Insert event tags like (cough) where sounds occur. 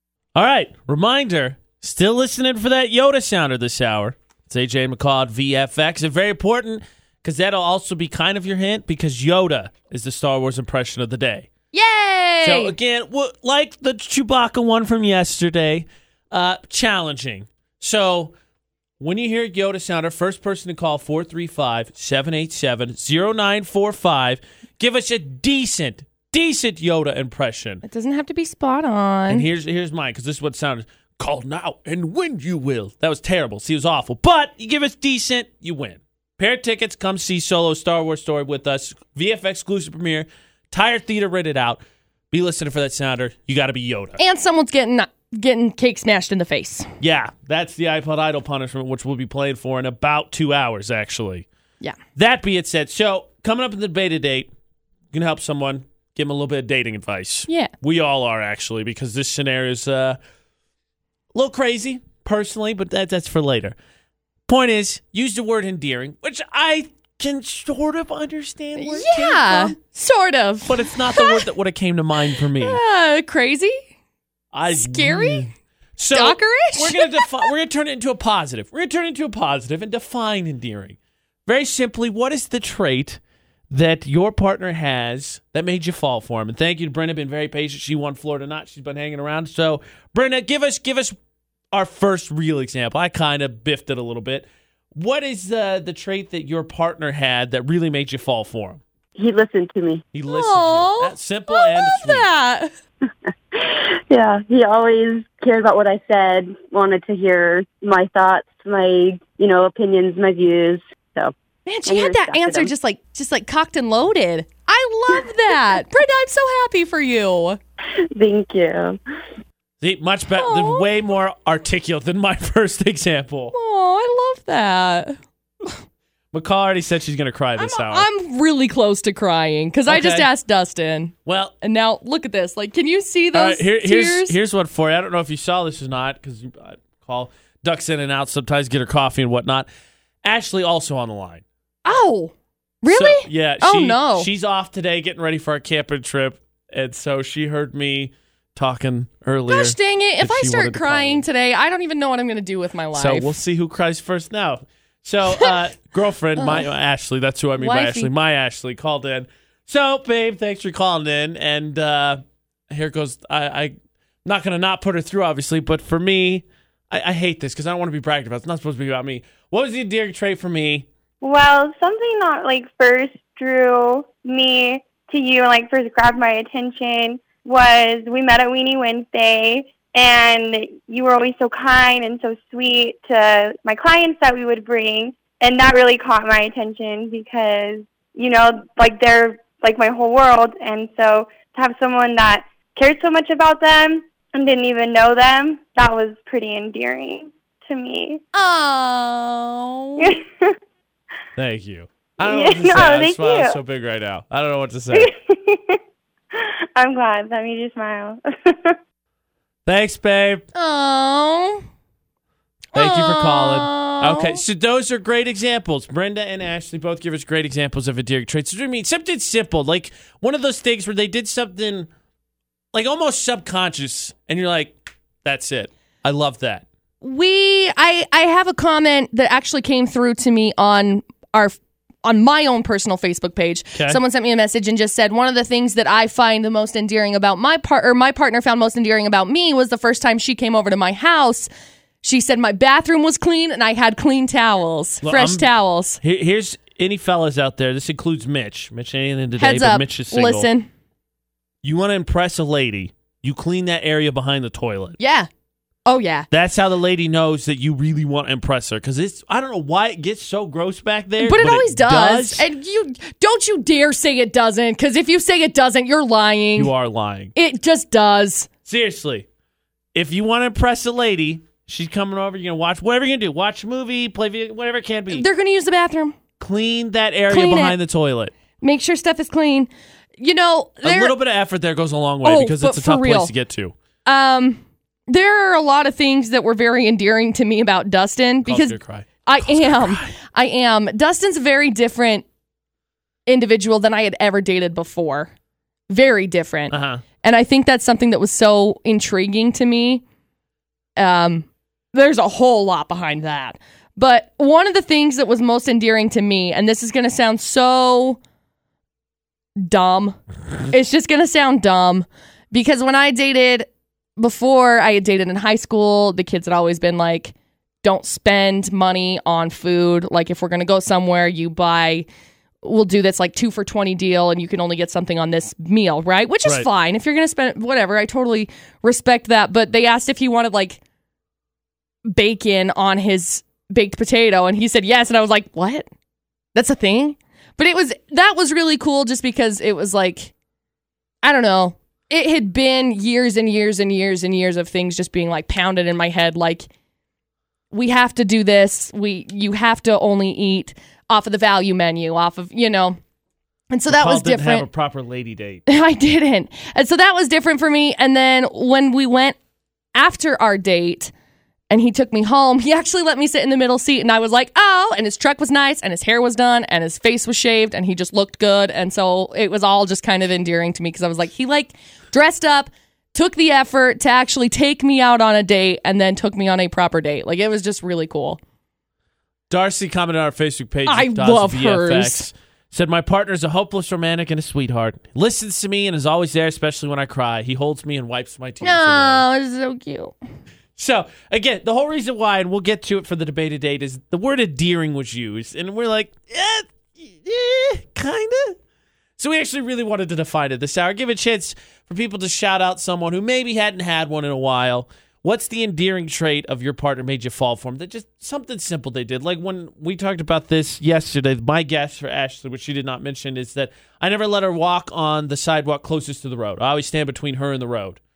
All right. Reminder still listening for that Yoda sounder this hour. It's AJ McCall at VFX. And very important because that'll also be kind of your hint because Yoda is the Star Wars impression of the day. Yay! So again, w- like the Chewbacca one from yesterday, uh, challenging. So when you hear Yoda sounder, first person to call 435-787-0945, give us a decent, decent Yoda impression. it doesn't have to be spot on. And here's here's mine because this is what sounded. Call now and win you will. That was terrible. See, it was awful. But you give us decent, you win. Pair of tickets. Come see Solo Star Wars Story with us. VFX exclusive premiere. Tire Theater rented out. Be listening for that sounder. You got to be Yoda. and someone's getting getting cake smashed in the face. Yeah, that's the iPod Idol punishment, which we'll be playing for in about two hours, actually. Yeah. That being said, so coming up in the beta date, you can help someone, give them a little bit of dating advice. Yeah. We all are actually because this scenario is uh, a little crazy personally, but that that's for later. Point is, use the word endearing, which I can sort of understand where it came Yeah. from, Sort of. but it's not the word that would have came to mind for me. (laughs) uh, crazy? I, Scary? so Stalkerish? We're gonna defi- we're gonna turn it into a positive. We're gonna turn it into a positive and define endearing. Very simply, what is the trait that your partner has that made you fall for him? And thank you to Brenda, been very patient. She won Florida not. She's been hanging around. So Brenda, give us give us our first real example. I kind of biffed it a little bit. What is uh, the trait that your partner had that really made you fall for him? He listened to me. He listens. Aw, That's simple I and love sweet. that. Yeah, he always cared about what I said, wanted to hear my thoughts, my, you know, opinions, my views. So, (laughs) Man, I she had that respected answer him. just like just like cocked and loaded. I (laughs) love that. Brenda, I'm so happy for you. thank you. See, much better, Aw. way more articulate than my (laughs) first example. Oh, I love that. McCall already said she's going to cry I'm, this hour. I'm really close to crying because I just Okay. asked Dustin. well, And now look at this. Like, can you see all those right, here, tears? here's here's one for you. I don't know if you saw this or not because call ducks in and out sometimes, get her coffee and whatnot. Ashley also on the line. Oh, So, really? yeah. Oh, she- no. She's off today, getting ready for our camping trip, and so she heard me talking earlier. Gosh dang it. If that I she start wanted to call crying in. today, I don't even know what I'm going to do with my life. so we'll see who cries first now. So (laughs) uh, girlfriend, my Uh-huh. Ashley, that's who I mean by Wifey. Ashley. My Ashley called in. So babe, thanks for calling in. And uh, here goes. I, I not gonna not put her through, obviously, but for me, I, I hate this because I don't want to be bragged about. It's not supposed to be about me. What was the endearing trait for me? Well, something that like first drew me to you and like first grabbed my attention was we met at Weenie Wednesday and you were always so kind and so sweet to my clients that we would bring and that really caught my attention because you know like they're like my whole world and so to have someone that cared so much about them and didn't even know them, that was pretty endearing to me. Oh. Thank you. I don't know (laughs) what Yeah, to say. no, I'm thank smiling you. so big right now. I don't know what to (laughs) say. (laughs) I'm glad that made you smile. (laughs) Thanks, babe. Oh. Thank you for Aw. calling. Okay, so those are great examples. Brenda and Ashley both give us great examples of endearing traits. I mean, something simple, like one of those things where they did something like almost subconscious, and you're like, that's it. I love that. we I I have a comment that actually came through to me on our on my own personal Facebook page. Okay. Someone sent me a message and just said one of the things that I find the most endearing about my part or my partner found most endearing about me was the first time she came over to my house. She said my bathroom was clean and I had clean towels, Well, fresh I'm- towels. Here- Here's any fellas out there. This includes Mitch. Mitch ain't in today, Heads but up. Mitch is single. Listen. You want to impress a lady, you clean that area behind the toilet. Yeah. Oh yeah. That's how the lady knows that you really want to impress her. Because it's I don't know why it gets so gross back there, But it always does. does. And you don't you dare say it doesn't cuz if you say it doesn't, you're lying. you are lying. It just does. Seriously, if you want to impress a lady, she's coming over. You're gonna watch whatever you're gonna do. Watch a movie, play video, whatever it can be. They're going to use the bathroom. clean that area Clean it. behind the toilet. make sure stuff is clean. You know, A there little bit of effort there goes a long way Oh, because but it's a for tough real. place to get to. um there are a lot of things that were very endearing to me about Dustin Cause because you cry. I am I am Dustin's a very different individual than I had ever dated before. Very different. Uh huh. And I think that's something that was so intriguing to me. Um, there's a whole lot behind that. But one of the things that was most endearing to me, and this is going to sound so dumb, it's just going to sound dumb because when I dated before, I had dated in high school, the kids had always been like, don't spend money on food. Like, if we're going to go somewhere, you buy we'll do this like two for 20 deal and you can only get something on this meal, right? Which is Right. fine. If you're going to spend whatever, I totally respect that. But they asked if he wanted like bacon on his baked potato and he said yes. And I was like, what? That's a thing? But it was, that was really cool just because it was like, I don't know. It had been years and years and years and years of things just being like pounded in my head like, we have to do this. We you have to only eat off of the value menu, off of you know. And so that was didn't Have a different. proper lady date. (laughs) I didn't. And so that was different for me. And then when we went after our date and he took me home, he actually let me sit in the middle seat and I was like, "Oh." And his truck was nice and his hair was done and his face was shaved and he just looked good. And so it was all just kind of endearing to me cuz I was like, he like dressed up Took the effort to actually take me out on a date and then took me on a proper date. Like, it was just really cool. Darcy commented on our Facebook page. I Daz love VFX, hers. Said my partner's a hopeless romantic and a sweetheart. Listens to me and is always there, especially when I cry. He holds me and wipes my tears. away. No, it's so cute. So again, the whole reason why, and we'll get to it for the debate date, is the word endearing was used, and we're like, eh, eh, kinda. So we actually really wanted to define it this hour. Give a chance for people to shout out someone who maybe hadn't had one in a while. What's the endearing trait of your partner made you fall for? 'em? That just something simple they did. Like when we talked about this yesterday, my guess for Ashley, which she did not mention, is that I never let her walk on the sidewalk closest to the road. I always stand between her and the road.